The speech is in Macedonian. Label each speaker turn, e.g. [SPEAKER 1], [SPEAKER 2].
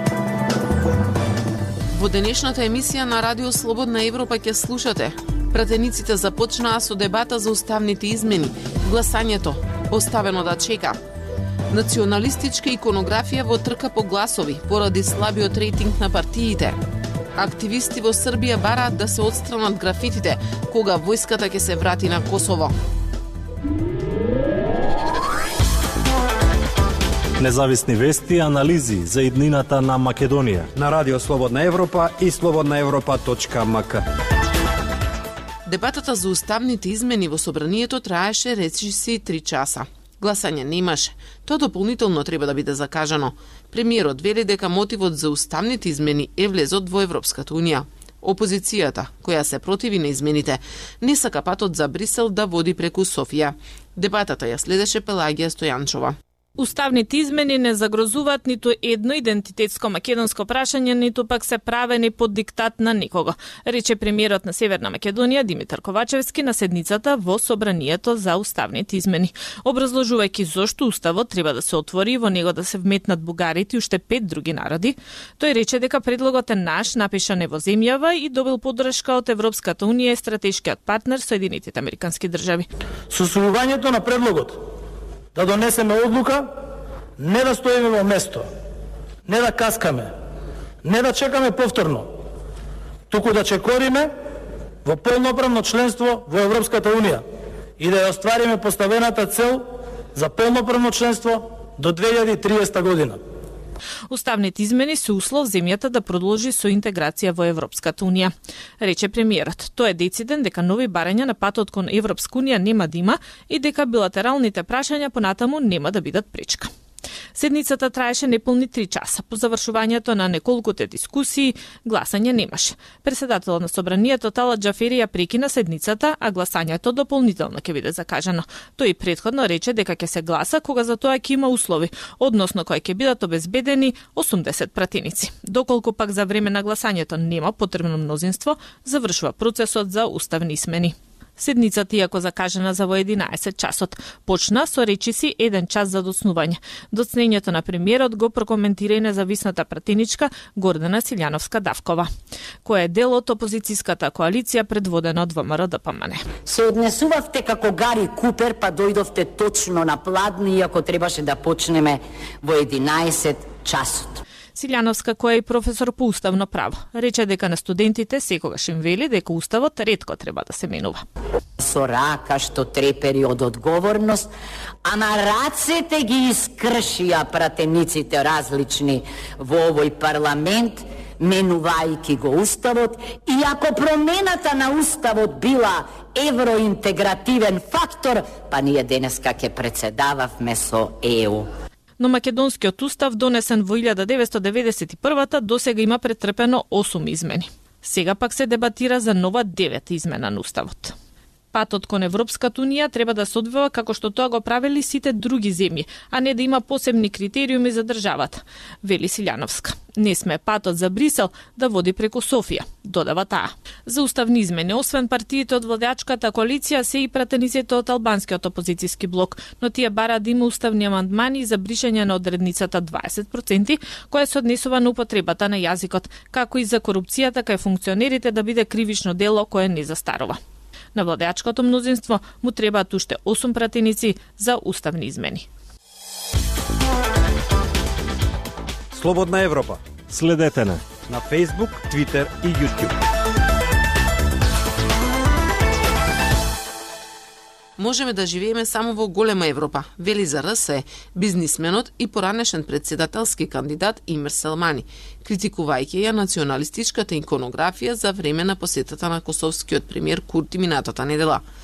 [SPEAKER 1] Во денешната емисија на Радио Слободна Европа ќе слушате Пратениците започнаа со дебата за уставните измени, гласањето оставено да чека. Националистичка иконографија во трка по гласови поради слабиот рейтинг на партиите. Активисти во Србија бараат да се отстранат графитите кога војската ќе се врати на Косово.
[SPEAKER 2] Независни вести и анализи за иднината на Македонија.
[SPEAKER 3] На Радио Слободна Европа и слободнаевропа.мк.
[SPEAKER 1] Дебатата за уставните измени во собранието траеше речиси 3 часа. Гласање немаше. Тоа дополнително треба да биде закажано. Премиерот вели дека мотивот за уставните измени е влезот во Европската Унија. Опозицијата, која се противи на измените, не сака патот за Брисел да води преку Софија. Дебатата ја следеше Пелагија Стојанчова.
[SPEAKER 4] Уставните измени не загрозуваат ниту едно идентитетско македонско прашање, ниту пак се правени под диктат на никого, рече премиерот на Северна Македонија Димитар Ковачевски на седницата во собранието за уставните измени. Образложувајќи зошто уставот треба да се отвори во него да се вметнат бугарите и уште пет други народи, тој рече дека предлогот е наш, напишан е во земјава и добил поддршка од Европската унија и стратешкиот партнер Соединетите Американски држави.
[SPEAKER 5] Со на предлогот да донесеме одлука, не да стоиме во место, не да каскаме, не да чекаме повторно, туку да чекориме во полноправно членство во Европската Унија и да ја оствариме поставената цел за полноправно членство до 2030 година.
[SPEAKER 4] Уставните измени се услов земјата да продолжи со интеграција во Европската Унија. Рече премиерот, тој е дециден дека нови барања на патот кон Европска Унија нема да има и дека билатералните прашања понатаму нема да бидат пречка. Седницата траеше неполни три часа. По завршувањето на неколкуте дискусии, гласање немаше. Председателот на собранието Тала Джафери ја прекина седницата, а гласањето дополнително ќе биде закажано. Тој предходно рече дека ќе се гласа кога за тоа ќе има услови, односно кои ќе бидат обезбедени 80 пратеници. Доколку пак за време на гласањето нема потребно мнозинство, завршува процесот за уставни смени. Седницата, иако закажена за во 11 часот, почна со речиси еден час за доснување. Доцнењето на премиерот го прокоментира и независната пратеничка Гордана Силјановска Давкова, која е дел од опозицијската коалиција предводена од ВМРО ДПМН.
[SPEAKER 6] Се однесувавте како Гари Купер, па дојдовте точно на пладни, иако требаше да почнеме во 11 часот.
[SPEAKER 4] Силјановска, која е професор по уставно право, рече дека на студентите секогаш им вели дека уставот ретко треба да се менува.
[SPEAKER 6] Со рака што трепери од одговорност, а на рацете ги искршија пратениците различни. Во овој парламент, менувајќи го уставот, и ако промената на уставот била евроинтегративен фактор, па ние денеска ќе председававме со ЕУ
[SPEAKER 4] но македонскиот устав донесен во 1991 досега има претрпено 8 измени. Сега пак се дебатира за нова 9 измена на уставот. Патот кон Европската Унија треба да се одвива како што тоа го правели сите други земји, а не да има посебни критериуми за државата, вели Силјановска. Не сме патот за Брисел да води преку Софија, додава таа. За уставни измени, освен партиите од владачката коалиција, се и пратениците од албанскиот опозицијски блок, но тие бара да има уставни амандмани за бришење на одредницата 20%, која се однесува на употребата на јазикот, како и за корупцијата кај функционерите да биде кривично дело кое не застарува. На владеачкото мнозинство му требаат уште 8 пратеници за уставни измени.
[SPEAKER 3] Слободна Европа.
[SPEAKER 2] Следете на
[SPEAKER 3] на Facebook, Twitter и YouTube.
[SPEAKER 1] Можеме да живееме само во голема Европа, вели за РС бизнисменот и поранешен председателски кандидат Имер Селмани, критикувајќи ја националистичката иконографија за време на посетата на косовскиот премиер Курти минатата недела.